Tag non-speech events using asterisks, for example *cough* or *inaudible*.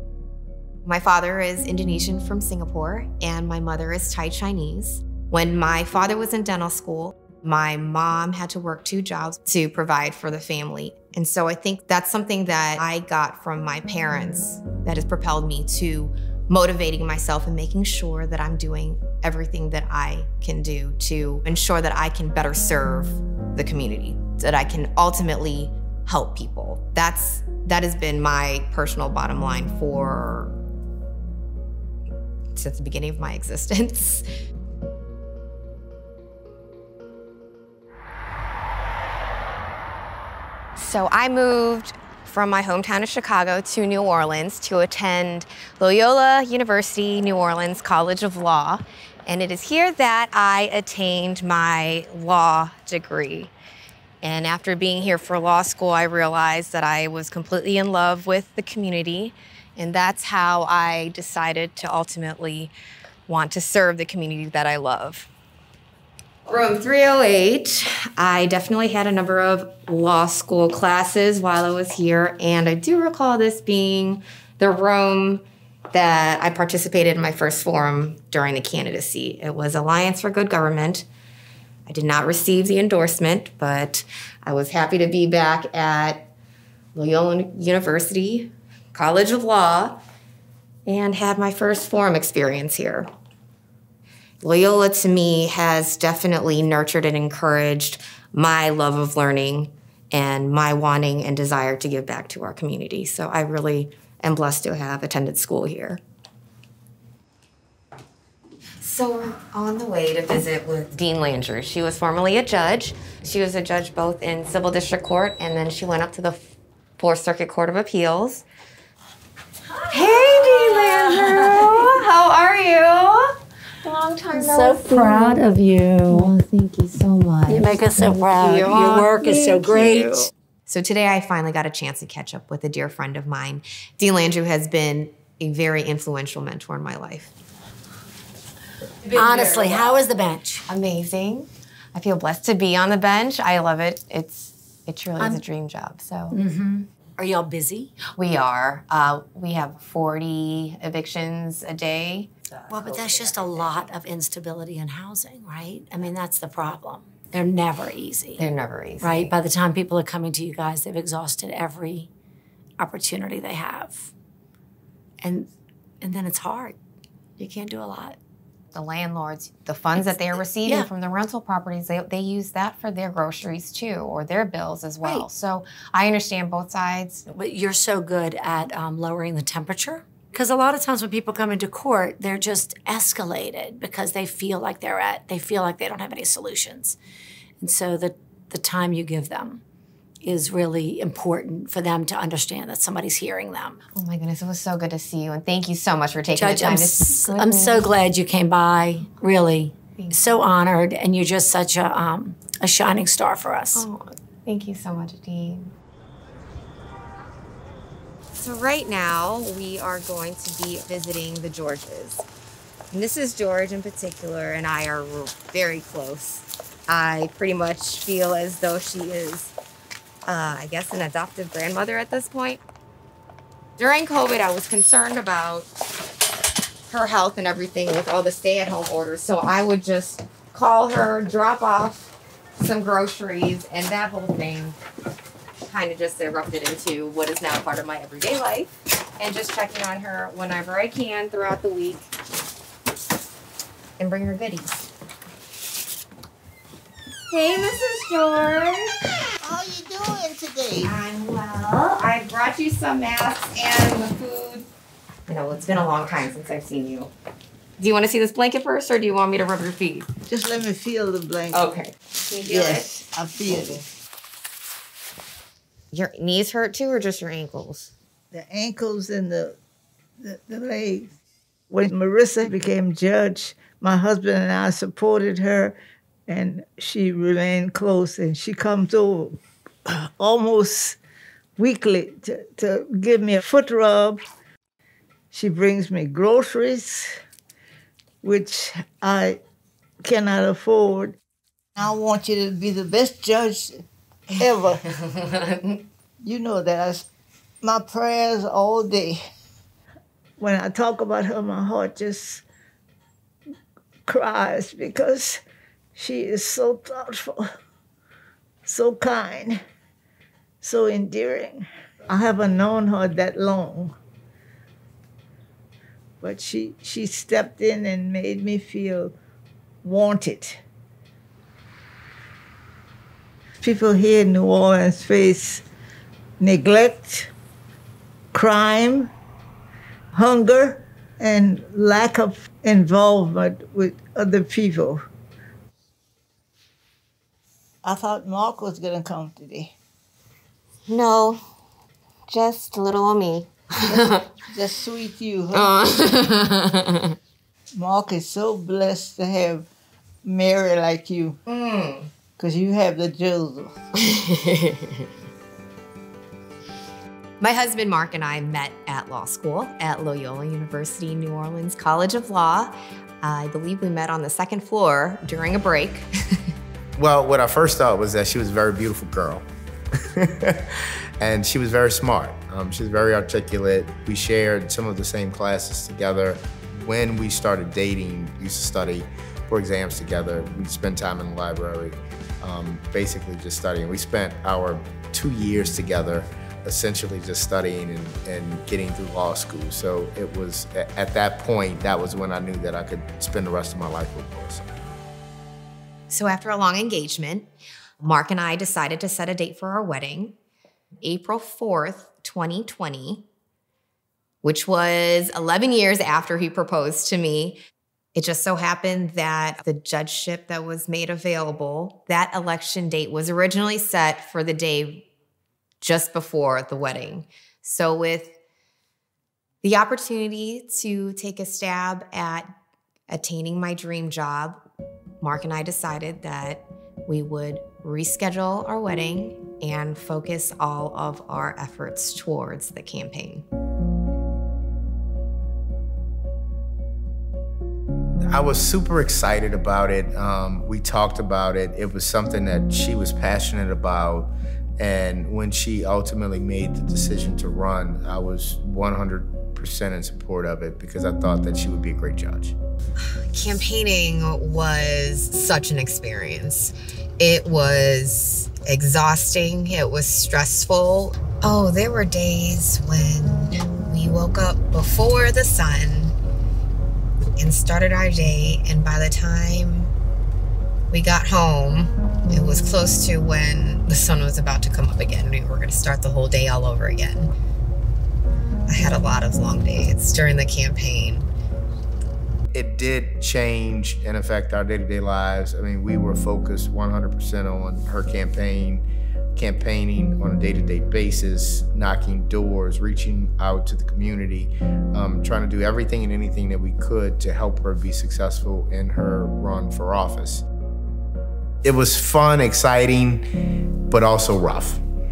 My father is Indonesian from Singapore, and my mother is Thai Chinese. When my father was in dental school, my mom had to work two jobs to provide for the family. And so I think that's something that I got from my parents that has propelled me to motivating myself and making sure that I'm doing everything that I can do to ensure that I can better serve the community, that I can ultimately help people. That's that has been my personal bottom line for since the beginning of my *laughs* existence. So I moved from my hometown of Chicago to New Orleans to attend Loyola University New Orleans College of Law. And it is here that I attained my law degree. And after being here for law school, I realized that I was completely in love with the community and that's how I decided to ultimately want to serve the community that I love. Room 308, I definitely had a number of law school classes while I was here, and I do recall this being the room that I participated in my first forum during the candidacy. It was Alliance for Good Government. I did not receive the endorsement, but I was happy to be back at Loyola University College of Law, and had my first forum experience here. Loyola to me has definitely nurtured and encouraged my love of learning and my wanting and desire to give back to our community. So I really am blessed to have attended school here. So we're on the way to visit with Dean Landrieu. She was formerly a judge. She was a judge both in civil district court and then she went up to the Fourth Circuit Court of Appeals Hey, Landrieu. How are you? Long time no so proud of you. Oh, thank you so much. You make us so proud. You. Your work is so great. You. So today I finally got a chance to catch up with a dear friend of mine. Dean Landrieu has been a very influential mentor in my life. Honestly, how is the bench? Amazing. I feel blessed to be on the bench. I love it. It's it truly is a dream job. So mm-hmm. Are y'all busy? We are. Uh, we have 40 evictions a day. Well, but that's just a lot of instability in housing, right? I mean, that's the problem. They're never easy. They're never easy. Right? By the time people are coming to you guys, they've exhausted every opportunity they have. And and then it's hard. You can't do a lot the landlords, the funds it's, that they are receiving yeah. from the rental properties, they, they use that for their groceries too, or their bills as well. Right. So I understand both sides. But you're so good at um, lowering the temperature. Because a lot of times when people come into court, they're just escalated because they feel like they're at, they feel like they don't have any solutions. And so the, the time you give them is really important for them to understand that somebody's hearing them. Oh my goodness, it was so good to see you, and thank you so much for taking Judge, the time. I'm, I'm so glad you came by. Really, so honored, and you're just such a um, a shining star for us. Oh, thank you so much, Dean. So right now we are going to be visiting the Georges. And this is George in particular, and I are very close. I pretty much feel as though she is uh, I guess, an adoptive grandmother at this point. during COVID, I was concerned about her health and everything with all the stay at home orders. So I would just call her, drop off some groceries, and that whole thing kind of just erupted into what is now part of my everyday life. And just checking on her whenever I can throughout the week and bring her goodies. Hey, Mrs. George. How you doing today? I'm well. I brought you some masks and the food. I know it's been a long time since I've seen you. Do you want to see this blanket first, or do you want me to rub your feet? Just let me feel the blanket. Okay. Can you feel Yes, I feel it. it? Your knees hurt too, or just your ankles? The ankles and the, the the legs. When Marissa became judge, my husband and I supported her, and she remained close. And she comes over uh, almost weekly to, to give me a foot rub. She brings me groceries, which I cannot afford. I want you to be the best judge ever. *laughs* you know that. That's my prayers all day. When I talk about her, my heart just cries because she is so thoughtful, so kind, so endearing. I haven't known her that long, but she she stepped in and made me feel wanted. People here in New Orleans face neglect, crime, hunger, and lack of involvement with other people. I thought Mark was going to come today. No, just little old me. Just sweet you, huh? Oh. *laughs* Mark is so blessed to have Mary like you. Hmm. Because you have the Joseph. *laughs* My husband Mark and I met at law school at Loyola University New Orleans College of Law. I believe we met on the second floor during a break. *laughs* Well, what I first thought was that she was a very beautiful girl. *laughs* and she was very smart. Um, she was very articulate. We shared some of the same classes together. When we started dating, we used to study for exams together. We'd spend time in the library, um, basically just studying. We spent our two years together essentially just studying and, and getting through law school. So it was, at that point, that was when I knew that I could spend the rest of my life with Marissa. So after a long engagement, Mark and I decided to set a date for our wedding, April 4th, 2020, which was 11 years after he proposed to me. It just so happened that the judgeship that was made available, that election date was originally set for the day just before the wedding. So with the opportunity to take a stab at attaining my dream job, Mark and I decided that we would reschedule our wedding and focus all of our efforts towards the campaign. I was super excited about it. Um, we talked about it. It was something that she was passionate about. And when she ultimately made the decision to run, I was 100% in support of it because I thought that she would be a great judge. Campaigning was such an experience. It was exhausting, it was stressful. Oh, there were days when we woke up before the sun and started our day, and by the time we got home, it was close to when the sun was about to come up again. We were going to start the whole day all over again. I had a lot of long days during the campaign. It did change and affect our day to day lives. I mean, we were focused 100% on her campaign, campaigning on a day to day basis, knocking doors, reaching out to the community, um, trying to do everything and anything that we could to help her be successful in her run for office. It was fun, exciting, but also rough.